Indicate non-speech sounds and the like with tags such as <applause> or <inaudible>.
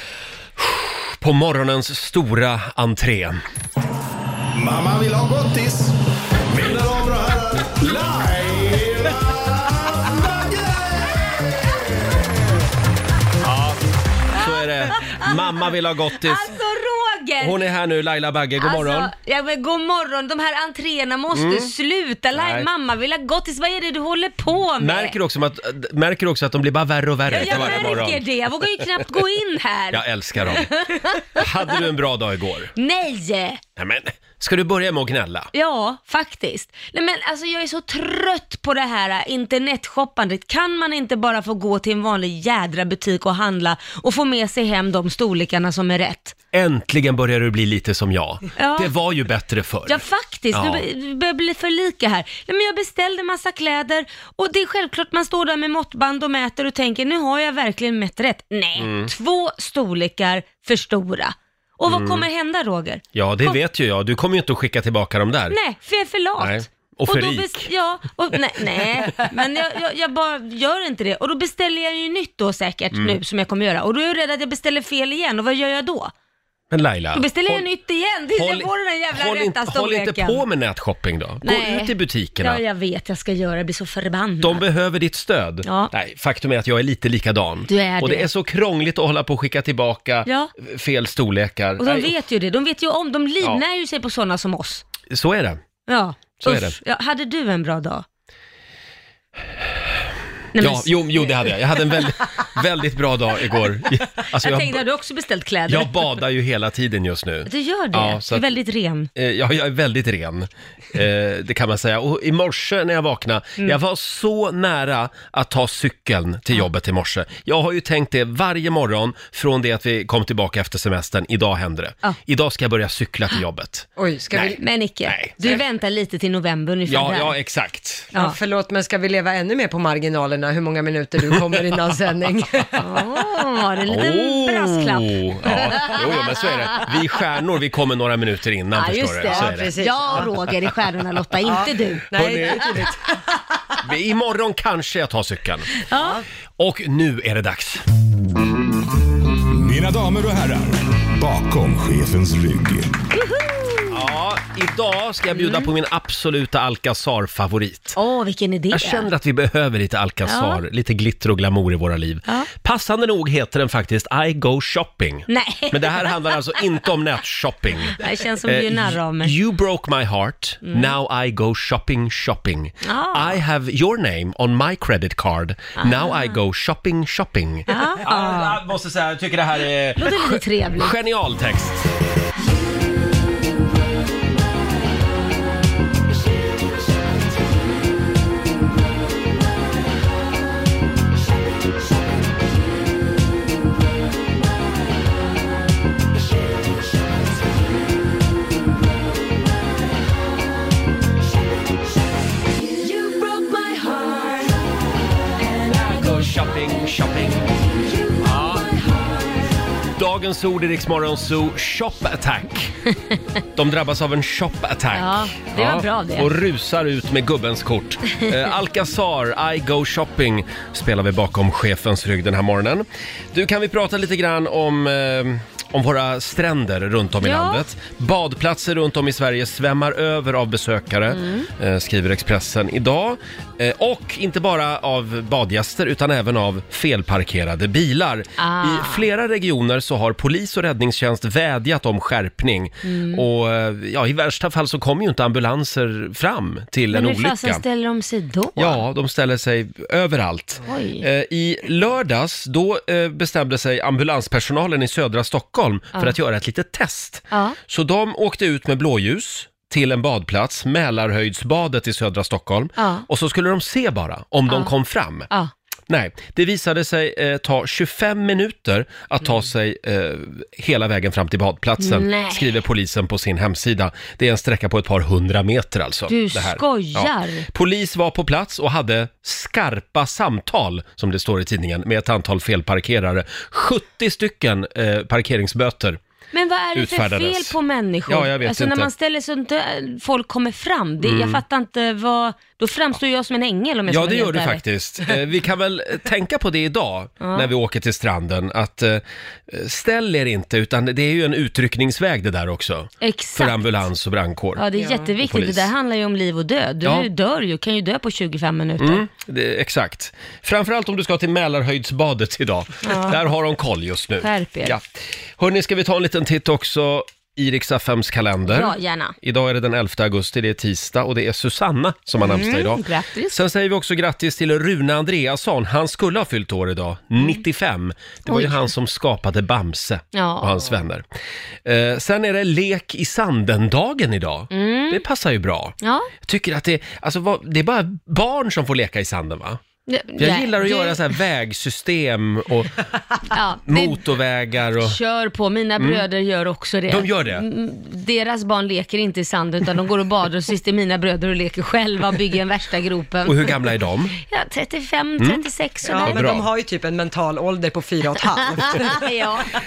på morgonens stora entré. Mamma vill ha gottis. Mina damer och herrar, Laila Bagge! Så är det. Mamma vill ha gottis. Alltså Roger! Hon är här nu, Laila Bagge, god morgon. Mm. Alltså, ja, men, god morgon. De här entréerna måste sluta. Nej. Lai, mamma vill ha gottis. Vad är det du håller på med? Märker du också att, märker du också att de blir bara värre och värre ja, jag för varje märker morgon? det. Jag vågar ju knappt gå in här. <laughs> Jag älskar dem. Hade du en bra dag igår? <laughs> Nej! Nej, men ska du börja med att gnälla? Ja, faktiskt. Nej men alltså jag är så trött på det här äh, internetshoppandet. Kan man inte bara få gå till en vanlig jädra butik och handla och få med sig hem de storlekarna som är rätt? Äntligen börjar du bli lite som jag. Ja. Det var ju bättre förr. Ja faktiskt, Ja. ja. det börjar bli för lika här. Nej, men jag beställde massa kläder och det är självklart man står där med måttband och mäter och tänker nu har jag verkligen mätt rätt. Nej, Mm. två storlekar för stora. Och vad kommer hända Roger? Mm. Ja, det vet ju jag. Du kommer ju inte att skicka tillbaka dem där. Nej, för jag är för lat. Nej. Och för då rik. bes- Ja, och, nej, nej, men jag, jag, jag bara gör inte det. Och då beställer jag ju nytt då säkert Mm. nu som jag kommer göra. Och då är jag rädd att jag beställer fel igen och vad gör jag då? Men Laila, Då beställer jag håll- nytt igen tills jag får den där jävla håll, rätta inte, håll storleken. inte på med nätshopping då. Gå Nej. ut i butikerna. Ja, jag vet. Jag ska göra det. blir så förbannad. De behöver ditt stöd. Mm. Ja. Nej, faktum är att jag är lite likadan. Du är och det det. är så krångligt att hålla på och skicka tillbaka Ja. fel storlekar. Och de Nej, vet ju det. De vet ju om. De livnär ju sig på sådana som oss. Så är det. Ja. Så är Usch. Ja, hade du en bra dag? Nej, Ja, jo, jo, det hade jag. Jag hade <laughs> en väldigt, väldigt bra dag igår. Alltså, jag, jag, tänkte, har du också beställt kläder? jag badar ju hela tiden just nu. Du gör det? Ja, så Du att- är väldigt <laughs> ren. Eh, Ja, jag är väldigt ren, eh, det kan man säga. Och i morse när jag vaknade, Mm. jag var så nära att ta cykeln till jobbet i morse. Jag har ju tänkt det varje morgon från det att vi kom tillbaka efter semestern. Idag händer det. Ja. Idag ska jag börja cykla till jobbet. Oj, ska Nej. vi... Men Nicke, Nej. du Nej. väntar lite till november ungefär. Ja, där. ja, exakt. Ja, Ja. förlåt, men ska vi leva ännu mer på marginalerna hur många minuter du kommer <laughs> innan sändning? Åh, det är en liten brasklapp. Oh, Ja, jo, jo, men så är det. Vi stjärnor, vi kommer några minuter innan, Ja, förstår just du. Så det. är det. Ja, Roger i Stjärnorna Lotta, inte du. Nej, det är Hörni. tydligt. Vi- Imorgon kanske jag tar cykeln. Ja. Och nu är det dags. Mina damer och herrar, bakom chefens rygg. Ja, idag ska jag bjuda på min absoluta Alcazar-favorit. Åh, vilken idé. Jag känner att vi behöver lite Alcazar, lite glitter och glamour i våra liv. Ja. Passande nog heter den faktiskt I Go Shopping. Nej. Men det här handlar alltså inte om nätshopping. Det känns som du Eh, gör narr av mig. You broke my heart, now I go shopping shopping. Mm. Ah. I have your name on my credit card, now I go shopping shopping. Ah. Ah, jag måste säga, jag tycker det här är Låter lite trevligt. genial text. You broke my heart. Go shopping shopping. Ja. Dagens ord i Rix Morgon Zoo, shop attack. De drabbas av en shop attack. Ja, det var bra det. Och rusar ut med <laughs> gubbens kort. Eh, Alcazar, I go shopping, spelar vi bakom chefens rygg den här morgonen. Du, kan vi prata lite grann om, eh, om våra stränder runt om i Ja. landet? Badplatser runt om i Sverige svämmar över av besökare, Mm. eh, skriver Expressen idag. Eh, och inte bara av badgäster utan även av felparkerade bilar. Ah. I flera regioner så har polis och räddningstjänst vädjat om skärpning. Mm. Och eh, ja, i värsta fall så kommer ju inte ambulanser fram till Men en hur fasen olycka. ställer de sig då? Ja, de ställer sig överallt. Oj. Eh, I lördags, då eh, bestämde sig ambulanspersonalen i södra Stockholm för att göra ett litet test. Ja. Så de åkte ut med blåljus till en badplats, Mälarhöjdsbadet i södra Stockholm. Ja. Och så skulle de se bara om de Ja. kom fram. Ja. Nej, det visade sig eh, ta 25 minuter att ta sig eh, hela vägen fram till badplatsen, Mm. Nej. skriver polisen på sin hemsida. Det är en sträcka på ett par hundra meter alltså. Du det här. skojar. Polis var på plats och hade skarpa samtal, som det står i tidningen, med ett antal felparkerare. 70 stycken eh, parkeringsböter. Men vad är det för Utfärdades. fel på människor? Ja, jag vet alltså inte. Mm. när man ställer sig inte folk kommer fram. Det, Jag fattar inte vad... Då framstår jag som en ängel om jag Ja, ska vara det gör helt du ärlig. faktiskt. Eh, Vi kan väl eh, tänka på det <laughs> idag när vi åker till stranden, att eh, ställ er inte, utan det är ju en utryckningsväg det där också. För Exakt. ambulans och brandkår. Ja, det är Och jätteviktigt. Det polis. där handlar ju om liv och död. Du Ja. dör ju, kan ju dö på 25 minuter. Mm, det, exakt. Framförallt om du ska till Mälarhöjdsbadet idag. Där har de koll just nu. Skärp er. Ja. Hörni, ska vi ta en liten titt också i Rix FMs kalender? Ja, gärna. Idag är det den 11 augusti, det är tisdag och det är Susanna som har namnsdag idag. Mm, grattis. Sen säger vi också grattis till Rune Andreasson. Han skulle ha fyllt år idag, Mm. 95. Det var ju han som skapade Bamse Ja. och hans vänner. Eh, sen är det Lek i sanden-dagen idag. Mm. Det passar ju bra. Ja. Jag tycker att det, alltså, vad, det är bara barn som får leka i sanden va? Jag Nej, gillar att du- göra så här vägsystem och ja, <laughs> det- motorvägar och... Kör på, mina bröder gör också det. Mm. De gör det? Mm, Deras barn leker inte i sanden utan de går och badar och så sitter mina bröder och leker själva och bygger en värsta gropen. Och hur gamla är de? Ja, 35, 36 Ja, sådär. men bra. de har ju typ en mental ålder på fyra och ett halvt. Ja. <laughs> ja.